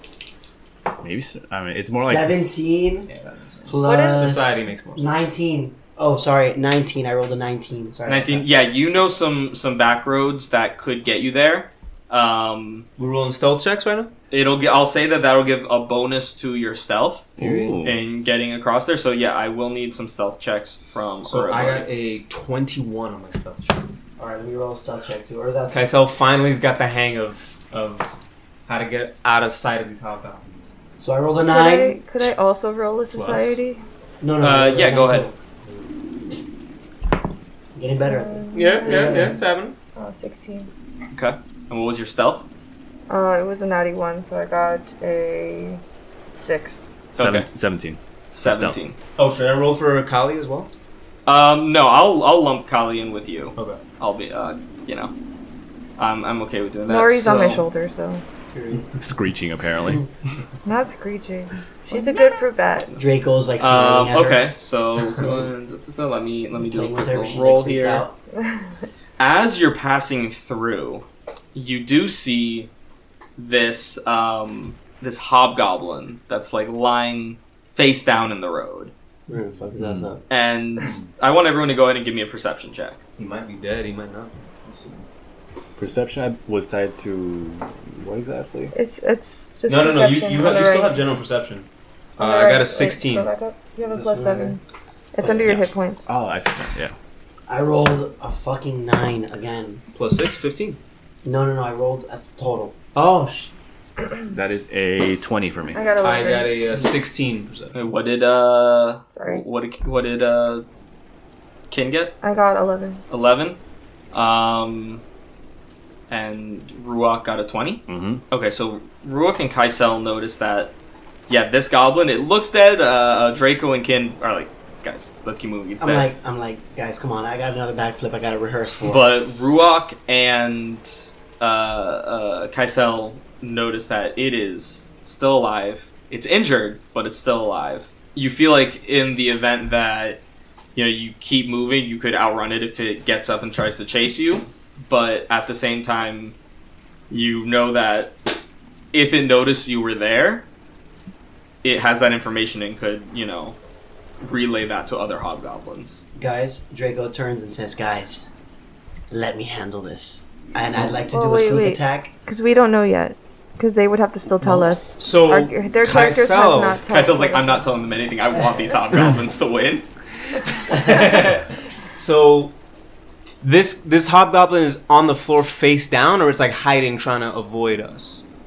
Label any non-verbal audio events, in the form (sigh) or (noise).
Maybe s- I mean it's more like 17 What is- plus Society makes more sense. 19. Oh, sorry, 19. I rolled a 19. Sorry. about 19 that. yeah you know some some back roads that could get you there um We're rolling stealth checks right now? it'll get i'll say that that'll give a bonus to your stealth Ooh. in getting across there so yeah i will need some stealth checks from So Orobo. I got a 21 on my stealth check. All right, let me roll a stealth check too. Or is that? Kaisel finally's got the hang of of how to get out of sight of these hobgoblins. So I rolled a Could I, nine. could I also roll a society? No, no. Uh, I rolled a yeah, go nine ahead. total. I'm Getting better at this. Yeah, yeah, yeah, it's happening. Oh, 16. okay and what was your stealth Uh, it was a natty one, so I got a six. Seven, okay. 17. 17 Oh, should I roll for Kali as well? um no i'll i'll lump kali in with you Okay. i'll be uh you know i'm, I'm okay with doing that Lori's on my so- shoulder, so Screeching apparently. not screeching. She's a good fruit bat. Draco's like. um, staring at her, okay, so go (laughs) ahead, let me let me do a playing quick with her, but little roll she's, like, freaked here. out. as you're passing through, you do see this um, this hobgoblin that's like lying face down in the road. Where the fuck is Hmm. that? sound? (laughs) And I want everyone to go ahead and give me a perception check. He might be dead. He might not. We'll see. Perception was tied to what exactly? (laughs) It's it's just No, no, no. You, you, perception on have, the you still right. have general perception. Uh, On the I right. got a 16. Wait, go back up. You have a This plus one seven. It's Oh, under your yeah. hit points. Oh, I see. Yeah. I rolled a fucking nine again. Plus 6, 15. No, no, no. I rolled. That's total. Oh, sh- That is a 20 for me. I got a I eleven. got a uh, 16 perception. What did uh Sorry. what did what did uh Kin get? I got 11. 11. Um, and Ruach got a 20. Mm-hmm. Okay, so Ruach and Kaisel notice that, yeah, this goblin, it looks dead. Uh, Draco and Kin are like, guys, let's keep moving. It's I'm dead. like, I'm like, guys, come on! I got another backflip. I got to rehearse for. But Ruach and uh, uh, Kaisel notice that it is still alive. It's injured, but it's still alive. You feel like in the event that you know you keep moving, you could outrun it if it gets up and tries to chase you. But at the same time, you know that if it noticed you were there, it has that information and could you know relay that to other hobgoblins. guys, Draco turns and says, "Guys, let me handle this." And I'd like to Oh, do a wait, sneak wait. attack. Because we don't know yet. Because they would have to still tell us. So, their Kaisel- characters have not told Kaisel's like, I'm (laughs) not telling them anything. I want these hobgoblins to win. (laughs) (laughs) So this this hobgoblin is on the floor face down, or it's like hiding, trying to avoid us.